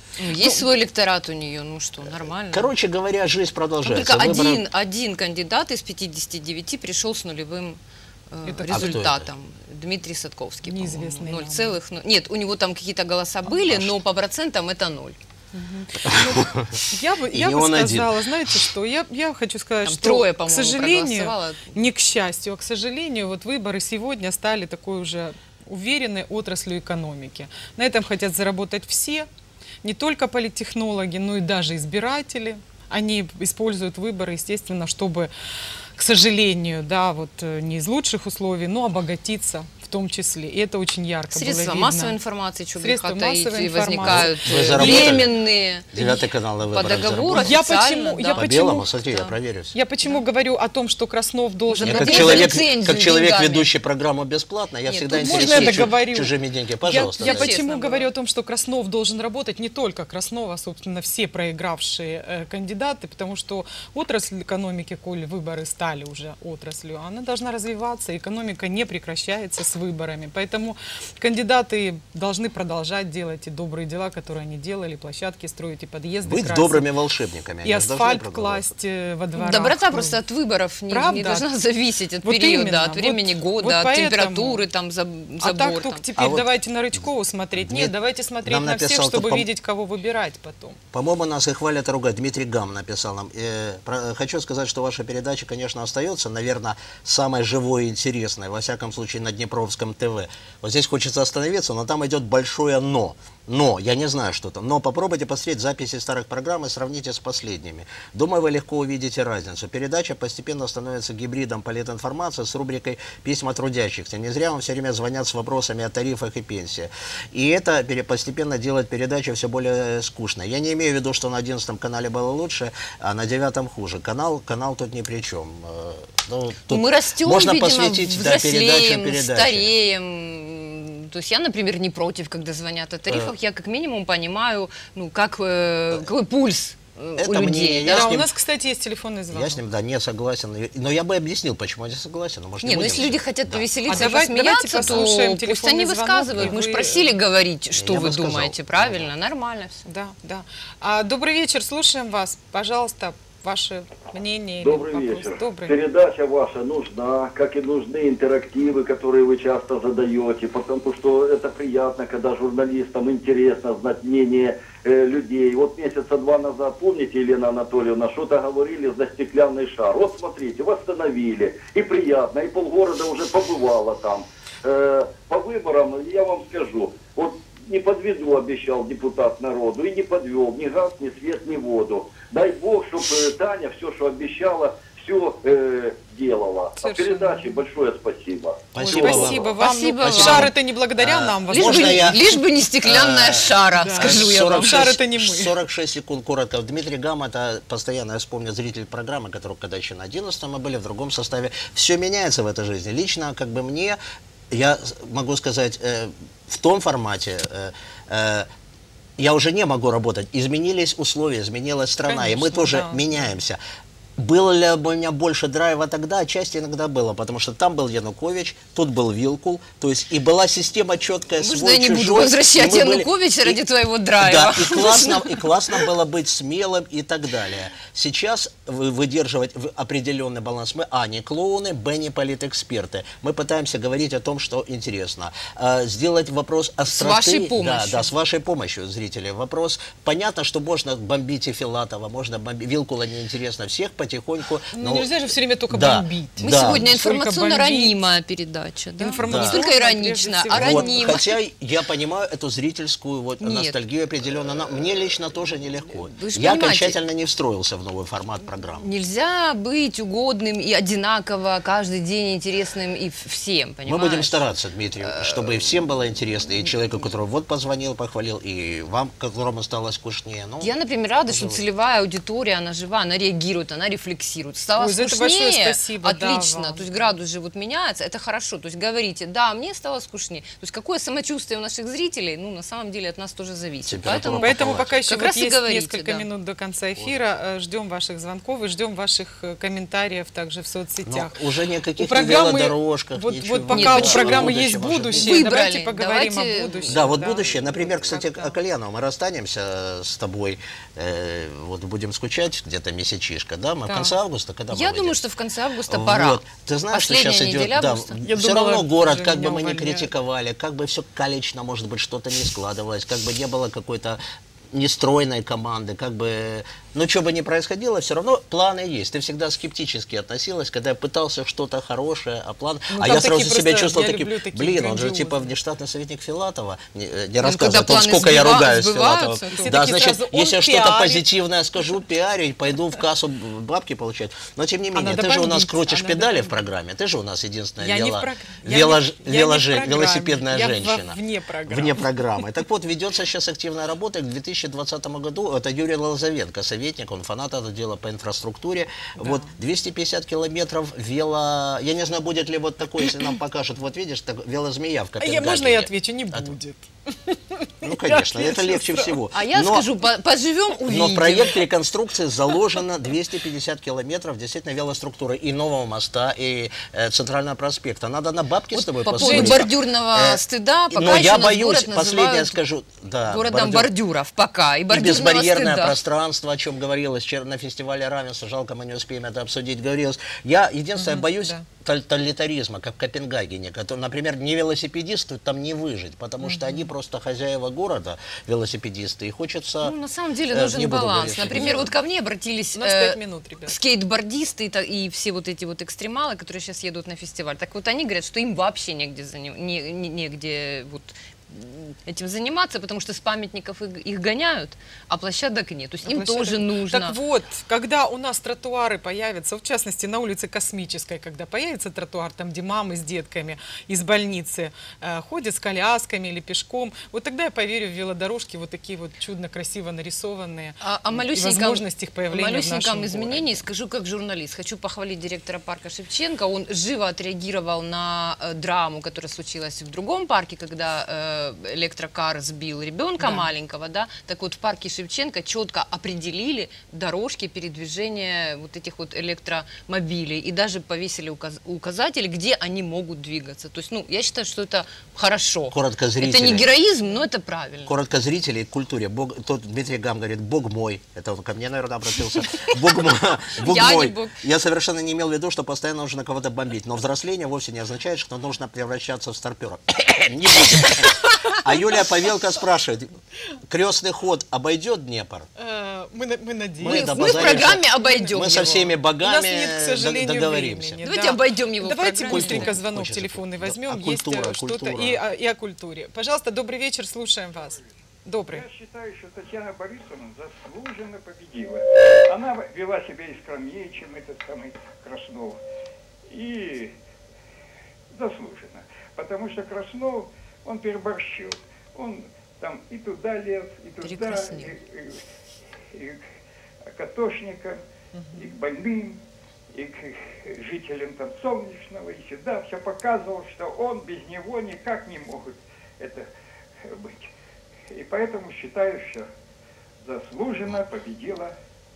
Ну, Есть свой электорат у нее, ну что, нормально. короче говоря, жизнь Ну, продолжается. Только Выборы- один, один кандидат из 59 пришел с нулевым э, Это- А кто результатом. Дмитрий Садковский. Неизвестный Ноль целых, ну, нет, у него там какие-то голоса были, но по процентам это ноль. Я бы, я бы один. сказала, знаете что, я, я хочу сказать, Там что, трое, к сожалению, не к счастью, а к сожалению, вот выборы сегодня стали такой уже уверенной отраслью экономики. На этом хотят заработать все, не только политтехнологи, но и даже избиратели. Они используют выборы, естественно, чтобы, к сожалению, да, вот э, не из лучших условий, но обогатиться том числе. И это очень ярко было Средства видно. массовой информации, что Средства массовой информации. возникают временные. Девятый канал на По договору. Я почему- да. я По почему- белому, смотри, я Да. проверю все. Я почему говорю о том, что Краснов должен Я как человек, как человек, деньгами? ведущий программу бесплатно, я Нет, всегда я интересуюсь чу- договорю? чужими деньгами. Я- Пожалуйста. Я, да. почему Честно было. говорю о том, что Краснов должен работать не только Краснов, а, собственно, все проигравшие э, кандидаты, потому что отрасль экономики, коли выборы стали уже отраслью, она должна развиваться, экономика не прекращается с выборами. Поэтому кандидаты должны продолжать делать и добрые дела, которые они делали, площадки строить, и подъезды Быть красить, добрыми волшебниками. и асфальт класть э, во дворах. Доброта Ну, просто от выборов не, не должна зависеть от Вот периода, именно. от времени Вот- года, вот от поэтому- температуры, там, за, А так забор. только там. теперь А вот давайте на Рычкову смотреть. Нет, Нет, давайте смотреть на всех, чтобы пом- видеть, кого выбирать потом. По-моему, нас и хвалят и ругают. Дмитрий Гам написал нам. Э, про- хочу сказать, что ваша передача, конечно, остается, наверное, самой живой и интересной, во всяком случае, на Днепровском ТВ. Вот здесь хочется остановиться, но там идет большое «но». Но, я не знаю, что там, но попробуйте посмотреть записи старых программ и сравните с последними. Думаю, вы легко увидите разницу. Передача постепенно становится гибридом политинформации с рубрикой «Письма трудящихся». Не зря вам все время звонят с вопросами о тарифах и пенсии. И это постепенно делает передачу все более скучной. Я не имею в виду, что на 11 канале было лучше, а на 9 хуже. Канал, канал тут ни при чем. Э, ну, тут Мы растем, можно видимо, посвятить да, передачу взрослеем, передаче. стареем. То есть я, например, не против, когда звонят о Э. тарифах. Я как минимум понимаю, ну, как, э, какой пульс э, Это у людей. мнение, да? Да, с у ним- нас, кстати, есть телефонный звонок. Я с ним, да, не согласен. Но я бы объяснил, почему я не согласен. Но, может, Не, ну если люди хотят Да. повеселиться А давай- послушаем то пусть они звонок, высказывают. и Мы же просили говорить, что Я вы бы сказал. думаете, правильно, нормально все. Да, да. А, добрый вечер, слушаем вас. Пожалуйста, ваше мнение. или Добрый вопрос. вечер. Добрый. Передача ваша нужна, как и нужны интерактивы, которые вы часто задаете, потому что это приятно, когда журналистам интересно знать мнение э, людей. Вот месяца два назад, помните, Елена Анатольевна, что-то говорили за стеклянный шар. Вот смотрите, восстановили. И приятно, и полгорода уже побывало там. Э, по выборам, я вам скажу, вот не подведу, обещал депутат народу, и не подвел ни газ, ни свет, ни воду. Дай Бог, чтобы Таня все, что обещала, все делала. А Совершенно. передаче большое спасибо. Ой, Спасибо вам. спасибо вам. Спасибо Ну, вам. Шар это не благодаря А, нам, Лишь бы, я- лишь бы не стеклянная А, шара, да. скажу я вам. Шар это не мы. 46 секунд коротко. Дмитрий Гам, это постоянно, я вспомню, зритель программы, который когда еще на 11 мы были, в другом составе. Все меняется в этой жизни. Лично, как бы мне, я могу сказать, э, в том формате, э, э, я уже не могу работать. Изменились условия, изменилась страна, и мы Конечно, тоже да. меняемся. Было ли у меня больше драйва тогда? Отчасти иногда было, потому что там был Янукович, тут был Вилкул, то есть и была система четкая, Можно свой, я не буду чужой, возвращать и мы были- Януковича и- ради твоего драйва? Да, и классно, и классно было быть смелым и так далее. Сейчас вы- выдерживать определенный баланс. Мы, а, не клоуны, б, не политэксперты. Мы пытаемся говорить о том, что интересно. А, сделать вопрос остроты. вашей Да, помощью. да, с вашей помощью, зрители. Вопрос, понятно, что можно бомбить и Филатова, можно бомбить, Вилкула неинтересно, всех потихоньку. Ну, но- нельзя же все время только Да. бомбить. Мы Да. сегодня Сколько информационно бомбить. ранимая передача. Да? Информационно, Не только ироничная, а всего. Вот, ранимая. хотя я понимаю эту зрительскую вот Нет. ностальгию определенно. но Мне лично тоже нелегко. Вы же Я окончательно не встроился в новый формат программы. Нельзя быть угодным и одинаково каждый день интересным и всем, Мы понимаешь? будем стараться, Дмитрий, чтобы и всем было интересно, и человеку, который вот позвонил, похвалил, и вам, которому стало скучнее. Ну, Я, например, рада, что целевая аудитория, она жива, она реагирует, она рефлексирует. Стало Ой, за это скучнее, большое спасибо, да, отлично. вам. То есть градус же вот меняется, это хорошо. То есть говорите, да, мне стало скучнее. То есть какое самочувствие у наших зрителей, ну, на самом деле от нас тоже зависит. Температура Поэтому Поэтому пока еще Как вот раз есть говорите, несколько да. минут до конца эфира. Э, Ждем ваших звонков и ждем ваших э, комментариев также в ну, соцсетях. уже У никаких программы, велодорожках, вот, ничего. вот пока Нет, у почему? программы Будущее есть будущее, Выбрали. давайте поговорим Давайте- о будущем. Да, вот будущее. Например, кстати, о Кальянову. Мы расстанемся с тобой, э, вот будем скучать где-то месячишка, да? Мы Да. в конце августа, когда мы я думаю, что в конце августа пора. Вот. Ты знаешь, Последняя что сейчас идет, неделя да, августа. Я все думала, равно город, как бы мы не критиковали, как бы все калечно, может быть, что-то не складывалось, как бы не было какой-то нестройной команды, как бы, ну, что бы ни происходило, все равно планы есть. Ты всегда скептически относилась, когда я пытался что-то хорошее, а план... Ну, а я сразу себя чувствовал таким, блин, он же грандиозные. типа внештатный советник Филатова, не, э, не когда рассказывает о том, планы сколько я ругаюсь Филатова. Да, значит, он если я что-то позитивное скажу, пиарить, пойду в кассу бабки получать. Но тем не менее, надо ты же у нас крутишь а педали в программе, ты же у нас единственная велосипедная женщина. вне программы. Вне программы. Так вот, ведется сейчас активная работа. К 2020 году это Юрий Лозовенко, советник, он фанат этого дела по инфраструктуре. Вот 250 километров вело... Я не знаю, будет ли вот такой, если нам покажут, вот видишь, так, велозмея в А Копенгагене. я, можно я отвечу? Не От- будет. Ну, конечно, это легче всего. А я Но- скажу, по- поживем, увидим. Но в проекте реконструкции заложено 250 километров действительно велоструктуры и нового моста, и э, центрального проспекта. Надо на бабки с Вот тобой по поводу поспорить. бордюрного Э, стыда, пока Но я боюсь, последнее скажу, да, городом бордюр- бордюров пока. И безбарьерное стыда. пространство, о чем говорилось вчера на фестивале равенства, жалко, мы не успеем это обсудить, говорилось. Я единственное боюсь да. тоталитаризма, как в Копенгагене, который, например, не велосипедисту там не выжить, потому что они просто хозяева города, велосипедисты, и хочется... Ну, на самом деле э, нужен буду баланс. говорить, Например, вот ко мне обратились У нас э, минут, ребят. скейтбордисты и, и все вот эти вот экстремалы, которые сейчас едут на фестиваль. Так вот они говорят, что им вообще негде, заним- не- не- негде вот этим заниматься, потому что с памятников их, гоняют, а площадок нет. То есть им Площадок. тоже нужно. Так вот, когда у нас тротуары появятся, в частности, на улице Космической, когда появится тротуар, там, где мамы с детками из больницы э, ходят с колясками или пешком, вот тогда я поверю в велодорожки, вот такие вот чудно красиво нарисованные, А, а и возможность их появления в нашем изменении городе. скажу как журналист. Хочу похвалить директора парка Шевченко. Он живо отреагировал на э, драму, которая случилась в другом парке, когда э, электрокар сбил ребенка Да. маленького. Да? Так вот в парке Шевченко четко определили дорожки передвижения вот этих вот электромобилей и даже повесили указ- указатели, где они могут двигаться. То есть, ну, я считаю, что это хорошо. Коротко Это не зрители. героизм, но это правильно. Коротко зрителей к культуре. Бог, тут Дмитрий Гам говорит, Бог мой. Это он ко мне, наверное, обратился. Бог мой. Бог мой. Я совершенно не имел в виду, что постоянно нужно кого-то бомбить. Но взросление вовсе не означает, что нужно превращаться в старпера. Не будем. А Юлия Павелка спрашивает, крестный ход обойдет Днепр? Э, Мы, мы надеемся. Мы, мы в программе обойдем Мы со его. всеми У нас богами нет, к сожалению, договоримся. времени. Давайте обойдем его Давайте быстренько звонок телефонный Да. возьмем. А Есть э, культура, что-то и, о- и о культуре. Пожалуйста, добрый вечер, слушаем вас. Добрый. Я считаю, что Татьяна Борисовна заслуженно победила. Она вела себя и скромнее, чем этот самый Краснов. И заслуженно. Потому что Краснов, он переборщил. Он там и туда лез, и туда, и, и- и к атошникам, и к больным, и к жителям там Солнечного, и сюда. Все показывал, что он без него никак не могут это быть. И поэтому считаю, что заслуженно победила